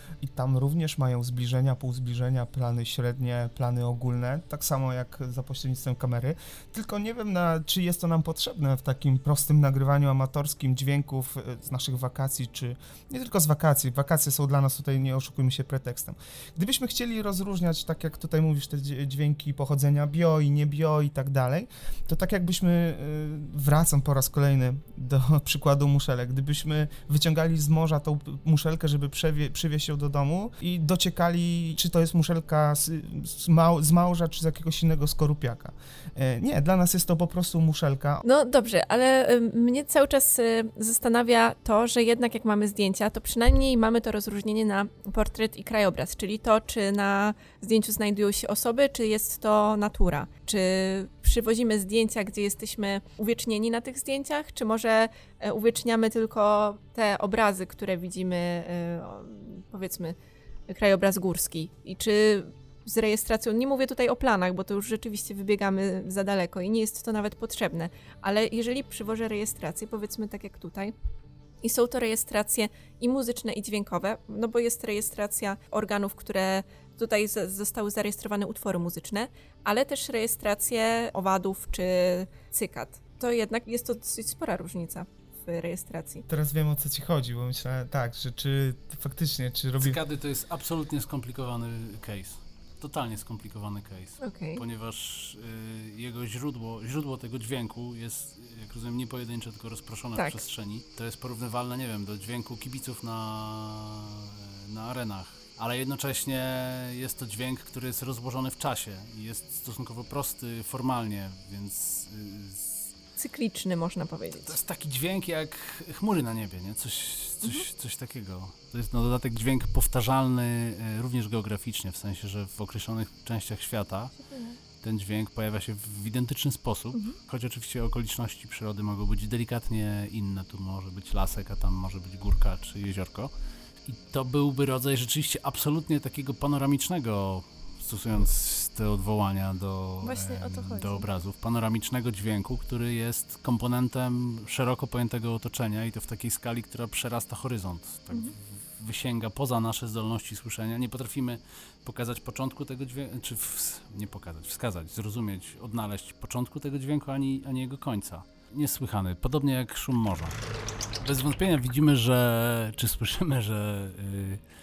I tam również mają zbliżenia, półzbliżenia, plany średnie, plany ogólne, tak samo jak za pośrednictwem kamery. Tylko nie wiem, na, czy jest to nam potrzebne w takim prostym nagrywaniu amatorskim dźwięków y, z naszych wakacji, czy nie tylko z wakacji. Wakacje są dla nas tutaj, nie oszukujmy się, pretekstem. Gdybyśmy chcieli rozróżniać, tak jak tutaj mówisz, te dź- dźwięki pochodzenia bio i nie bio i tak dalej, to tak jakbyśmy, y, wracam po raz kolejny do przykładu muszelek, gdybyśmy wyciągali z morza tą muszelkę, żeby przywieźć ją do domu i dociekali, czy to jest muszelka z, z, mał, z małża, czy z jakiegoś innego skorupiaka. E, Nie, dla nas jest to po prostu muszelka. No dobrze, ale y, mnie cały czas y, zastanawia to, że jednak jak mamy zdjęcia, to przynajmniej mamy to rozróżnienie na portret i krajobraz, czyli to, czy na zdjęciu znajdują się osoby, czy jest to natura. Czy przywozimy zdjęcia, gdzie jesteśmy uwiecznieni na tych zdjęciach, czy może e, uwieczniamy tylko te obrazy, które widzimy, e, powiedzmy, krajobraz górski. I czy z rejestracją, nie mówię tutaj o planach, bo to już rzeczywiście wybiegamy za daleko i nie jest to nawet potrzebne, ale jeżeli przywożę rejestrację, powiedzmy tak jak tutaj, i są to rejestracje i muzyczne, i dźwiękowe, no bo jest rejestracja organów, które tutaj zostały zarejestrowane utwory muzyczne, ale też rejestracje owadów czy cykat. To jednak jest to dosyć spora różnica w rejestracji. Teraz wiem o co ci chodzi, bo myślałem tak, że czy faktycznie, czy robi... Cykady to jest absolutnie skomplikowany case. Totalnie skomplikowany case. Okej. Ponieważ y, jego źródło, źródło tego dźwięku jest, jak rozumiem, nie pojedyncze, tylko rozproszone Tak. w przestrzeni. To jest porównywalne, nie wiem, do dźwięku kibiców na, na arenach. Ale jednocześnie jest to dźwięk, który jest rozłożony w czasie i jest stosunkowo prosty formalnie, więc y, cykliczny, można powiedzieć. To jest taki dźwięk jak chmury na niebie, nie? Coś, coś, coś takiego. To jest na dodatek dźwięk powtarzalny e, również geograficznie, w sensie, że w określonych częściach świata ten dźwięk pojawia się w identyczny sposób, choć oczywiście okoliczności przyrody mogą być delikatnie inne. Tu może być lasek, a tam może być górka czy jeziorko. I to byłby rodzaj rzeczywiście absolutnie takiego panoramicznego, stosując te odwołania do, do obrazów, panoramicznego dźwięku, który jest komponentem szeroko pojętego otoczenia i to w takiej skali, która przerasta horyzont. Tak Mhm. w- wysięga poza nasze zdolności słyszenia. Nie potrafimy pokazać początku tego dźwięku, czy ws- nie pokazać, wskazać, zrozumieć, odnaleźć początku tego dźwięku, ani, ani jego końca. Niesłychany, podobnie jak szum morza. Bez wątpienia widzimy, że, czy słyszymy, że y,